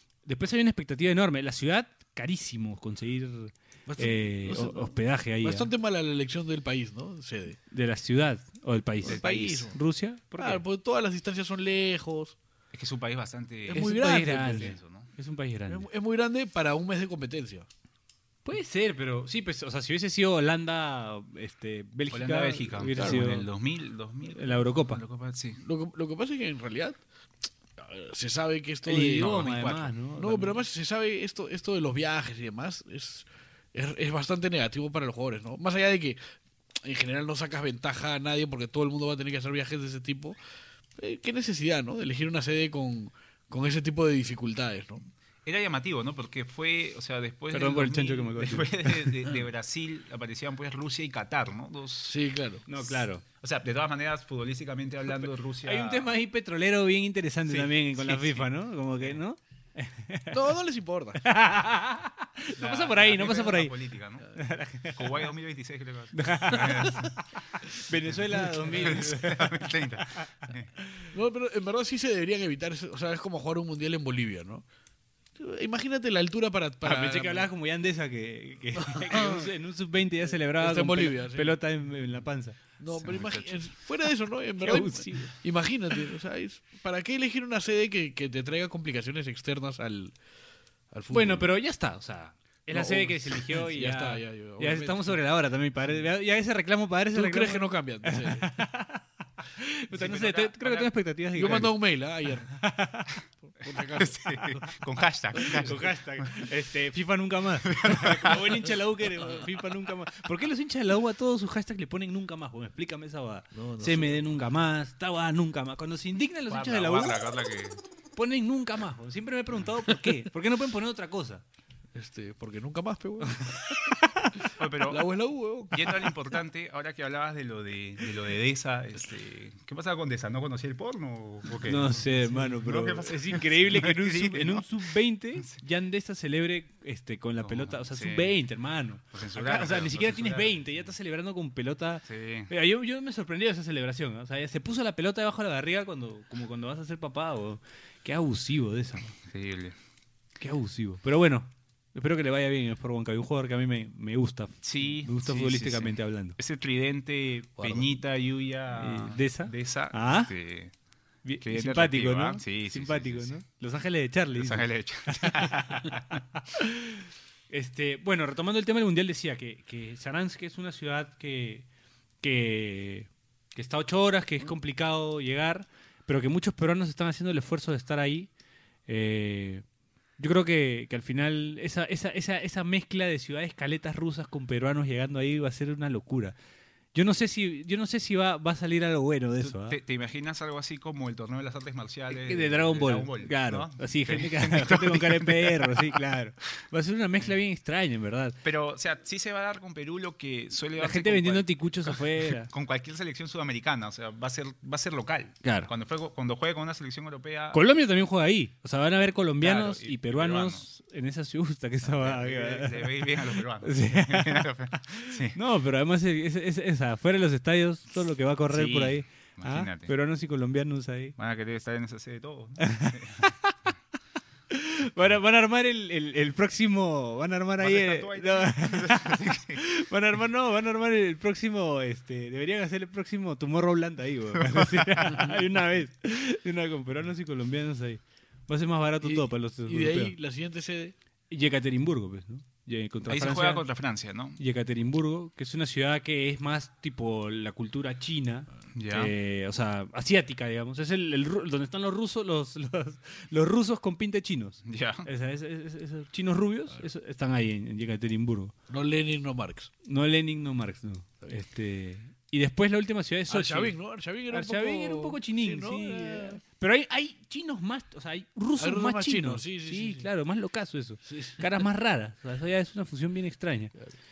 después hay una expectativa enorme. La ciudad, carísimo conseguir eh, o sea, ho- hospedaje ahí. ¿ah? Bastante mala la elección del país, ¿no? Sede. ¿De la ciudad o del país? Del país. Ah, ¿Rusia? ¿Por qué? Claro, porque todas las distancias son lejos. Es que es un país bastante Es muy un país grande, denso, ¿no? Es un país grande. Es, es muy grande para un mes de competencia. Puede ser, pero sí, pues, o sea, si hubiese sido Holanda, este, Bélgica, Holanda-Bélgica. hubiese claro, sido en el 2000, 2000. en la Eurocopa. Eurocopa, sí. Lo que, lo que pasa es que en realidad eh, se sabe que esto El de. idioma, no, 2004. además, ¿no? No, pero además se sabe esto, esto de los viajes y demás es, es, es bastante negativo para los jugadores, ¿no? Más allá de que en general no sacas ventaja a nadie porque todo el mundo va a tener que hacer viajes de ese tipo, eh, ¿qué necesidad, ¿no? De elegir una sede con, con ese tipo de dificultades, ¿no? Era llamativo, ¿no? Porque fue, o sea, después. Perdón del por el chancho que me 2000, corté. Después de, de- de Brasil aparecían pues Rusia y Qatar, ¿no? Dos, Sí, claro. No, claro. O sea, de todas maneras, futbolísticamente hablando, Rusia. Hay un tema ahí petrolero bien interesante Sí, también con sí, la sí. FIFA, ¿no? Como que, ¿no? No, no les importa. no pasa por ahí, no pasa por ahí. Política, ¿no? Kuwait 2026, creo que. Venezuela 2000. 30. No, pero en verdad sí se deberían evitar. ese- O sea, es como jugar un mundial en Bolivia, ¿no? Imagínate la altura para. para Ah, pensé que hablabas como Yandesa, que, que- que en un sub-20 ya celebraba Está en con pel- Bolivia, sí. pelota en, en la panza. No, pero imagi- muchacho. es- fuera de eso, ¿no? En Qué verdad, abusivo. imagínate, o sea, es- ¿para qué elegir una sede que, que te traiga complicaciones externas al, al fútbol? Bueno, pero ya está, o sea. Es la No, sede obvio. que se eligió y Ya ya, está, ya, ya, ya obviamente. estamos sobre la hora también, padre. Ya, ya ese reclamo, padre, ese ¿Tú reclamo. crees que no cambian? de sede? Puta, no sé, Sí, pero te- creo ahora- que ahora- tengo expectativas de Yo que- mandé un mail ¿ah? ayer. Por- por si acaso. Sí, con hashtag. Con hashtag, este, FIFA nunca más. Como buen hincha de la U que eres, FIFA nunca más. ¿Por qué los hinchas de la U a todos sus hashtags le ponen nunca más? weón? explícame esa va. No, no CMD nunca más, Taba nunca más. Cuando se indignan los hinchas de la U, Guarda, guarda, guarda que- ponen nunca más. weón. Siempre me he preguntado por qué. ¿Por qué no pueden poner otra cosa? Este, porque nunca más, pe, weón. Oye, pero La U es la U, weón. yendo a lo importante, ahora que hablabas de lo de, de lo de Deza, este, ¿qué pasaba con Deza? ¿No conocía el porno o qué? No sé, hermano, pero ¿qué pasa? es increíble que en un, sub, Increíble, en ¿no? un sub 20 Yandesa celebre este, con la No, pelota, o sea, sí. Pues, sub 20, hermano. Acá, Lo censuraron, o sea, creo, ni lo siquiera tienes censuraron. 20, ya estás celebrando con pelota. Sí. Mira, yo, yo me sorprendí de esa celebración, ¿no? o sea, ya se puso la pelota debajo de la barriga cuando, como cuando vas a ser papá, o qué abusivo de esa, ¿no? Increíble. qué abusivo. Pero bueno, espero que le vaya bien a Sport Huancayo, un jugador que a mí me, me gusta, Sí, me gusta sí, futbolísticamente sí, sí. hablando. Ese tridente, Guarda. Peñita, Yuya. Eh, ¿Deza? Deza. Ah. este, Bien- Cliente simpático, atractivo, ¿ah? ¿no? Sí, sí, sí, simpático, sí, sí. ¿no? Los Ángeles de Charlie. Los dice. Ángeles de Ch- Este, bueno, retomando el tema del mundial, decía que, que Saransk es una ciudad que, que, que está a ocho horas, que es complicado llegar, pero que muchos peruanos están haciendo el esfuerzo de estar ahí. Eh, Yo creo que, que al final esa, esa, esa, esa mezcla de ciudades caletas rusas con peruanos llegando ahí va a ser una locura. Yo no sé si, yo no sé si va, va a salir algo bueno de eso. ¿ah? ¿Te, te imaginas algo así como el torneo de las artes marciales? De Dragon de Ball, claro. ¿no? Así, gente, gente con cara de perro, sí, claro. Va a ser una mezcla bien extraña, en verdad. Pero, o sea, sí se va a dar con Perú lo que suele La darse gente con vendiendo cual- ticuchos afuera. con cualquier selección sudamericana, o sea, va a ser, va a ser local. Claro. Cuando, juegue, cuando juegue con una selección europea, Colombia también juega ahí. O sea, van a haber colombianos Claro, Ah. y- y, peruanos en esa ciudad que estaba. se se ve bien a los peruanos. Sí. Sí. No, pero además es, es- es- afuera de los estadios todo lo que va a correr Sí, por ahí. Ah, Imagínate. Peruanos y colombianos ahí. Van a querer estar en esa sede todos. ¿no? Van a, van a armar el, el- el próximo. Van a armar Van a ahí. estar eh, todos ahí. no. van a armar, no, van a armar el próximo. este Deberían hacer el próximo Tomorrowland ahí, güey. Hay una vez. De una con peruanos y colombianos ahí. Va a ser más barato Y- todo para los Y de ahí, europeos. la siguiente sede. Y Ekaterimburgo, pues, ¿no? Y contra Ahí se Francia. juega contra Francia, ¿no? y Ekaterimburgo, que es una ciudad que es más tipo la cultura china, Ya. eh, o sea, asiática, digamos. Es el, el ru- donde están los rusos, los, los, los rusos con pinta de chinos. Ya. O sea, es- es- es- esos chinos rubios eso- están ahí en, en Yekaterinburgo. No Lenin, no Marx. No Lenin, no Marx, no. Este, y después la última ciudad es Sochi. Arshavin, Ah, ¿no? Arshavin era, Arshavin un poco... era un poco chinín, sí. ¿no? Era- eh. Pero hay, hay chinos más, o sea, hay rusos Hay rusos más, más chinos. chinos, sí, sí, sí, sí. claro, más locazo eso. Caras más raras. O sea, eso ya es una fusión bien extraña.